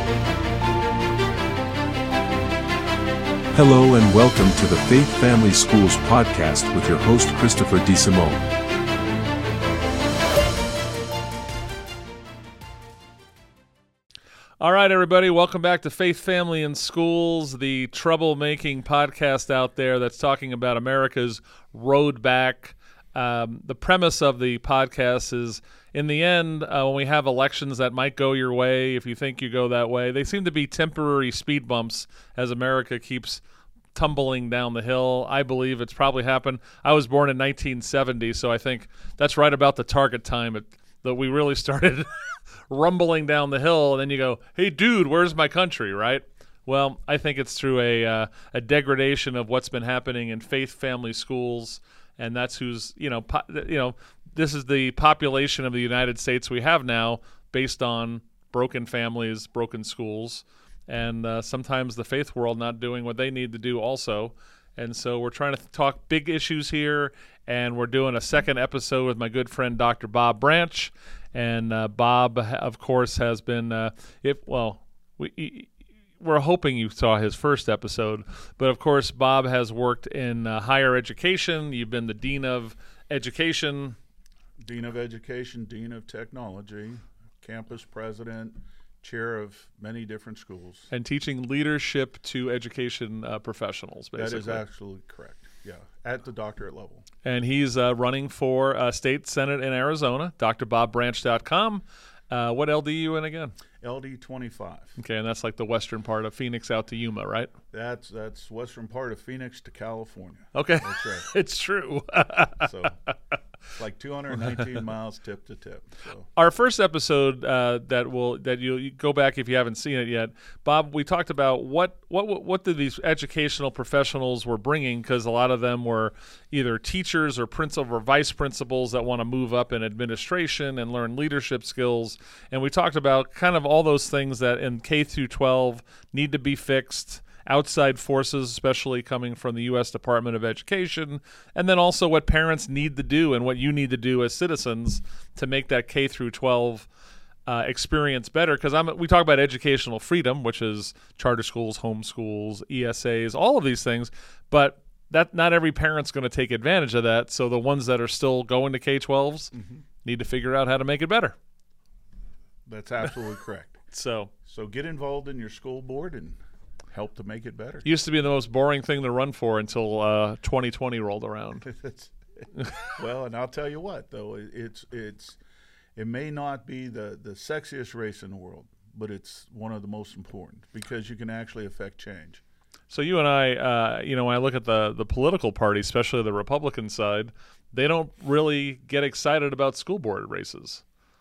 Hello and welcome to the Faith Family Schools podcast with your host Christopher DeSimone. All right, everybody, welcome back to Faith, Family, and Schools, the troublemaking podcast out there that's talking about America's road back. Um, the premise of the podcast is in the end, uh, when we have elections that might go your way, if you think you go that way, they seem to be temporary speed bumps as America keeps tumbling down the hill. I believe it's probably happened. I was born in 1970, so I think that's right about the target time at, that we really started rumbling down the hill. And then you go, hey, dude, where's my country, right? Well, I think it's through a, uh, a degradation of what's been happening in faith family schools. And that's who's, you know, po- you know, this is the population of the United States we have now based on broken families, broken schools and uh, sometimes the faith world not doing what they need to do also. And so we're trying to talk big issues here, and we're doing a second episode with my good friend Dr. Bob Branch. And uh, Bob, of course, has been uh, if well, we. We're hoping you saw his first episode, but of course, Bob has worked in uh, higher education. You've been the dean of education, Dean of Education, Dean of Technology, campus president, chair of many different schools. and teaching leadership to education uh, professionals. Basically, That is absolutely correct. Yeah, at the doctorate level. and he's uh, running for uh, state senate in Arizona. DrBobBranch.com. Uh, what LD you in again? LD 25. Okay, and that's like the western part of Phoenix out to Yuma, right? That's that's western part of Phoenix to California. Okay, That's right. it's true. So like 219 miles tip to tip. So Our first episode uh, that will that you you go back if you haven't seen it yet, Bob. We talked about what what what- what did these educational professionals were bringing because a lot of them were either teachers or principal or vice principals that want to move up in administration and learn leadership skills. And we talked about kind of all those things that in K through 12 need to be fixed outside forces, especially coming from the U.S. Department of Education, and then also what parents need to do and what you need to do as citizens to make that K through 12 uh, experience better. Because I'm we talk about educational freedom, which is charter schools, homeschools, ESAs, all of these things, but that not every parent's going to take advantage of that. So the ones that are still going to K 12s need to figure out how to make it better. that's absolutely correct. So So get involved in your school board and help to make it better. used to be the most boring thing to run for until uh, 2020 rolled around. Well, and I'll tell you what, though, it- it's it's it may not be the the sexiest race in the world, but it's one of the most important because you can actually affect change. So you and I, uh, you know, when I look at the the political party, especially the Republican side, they don't really get excited about school board races,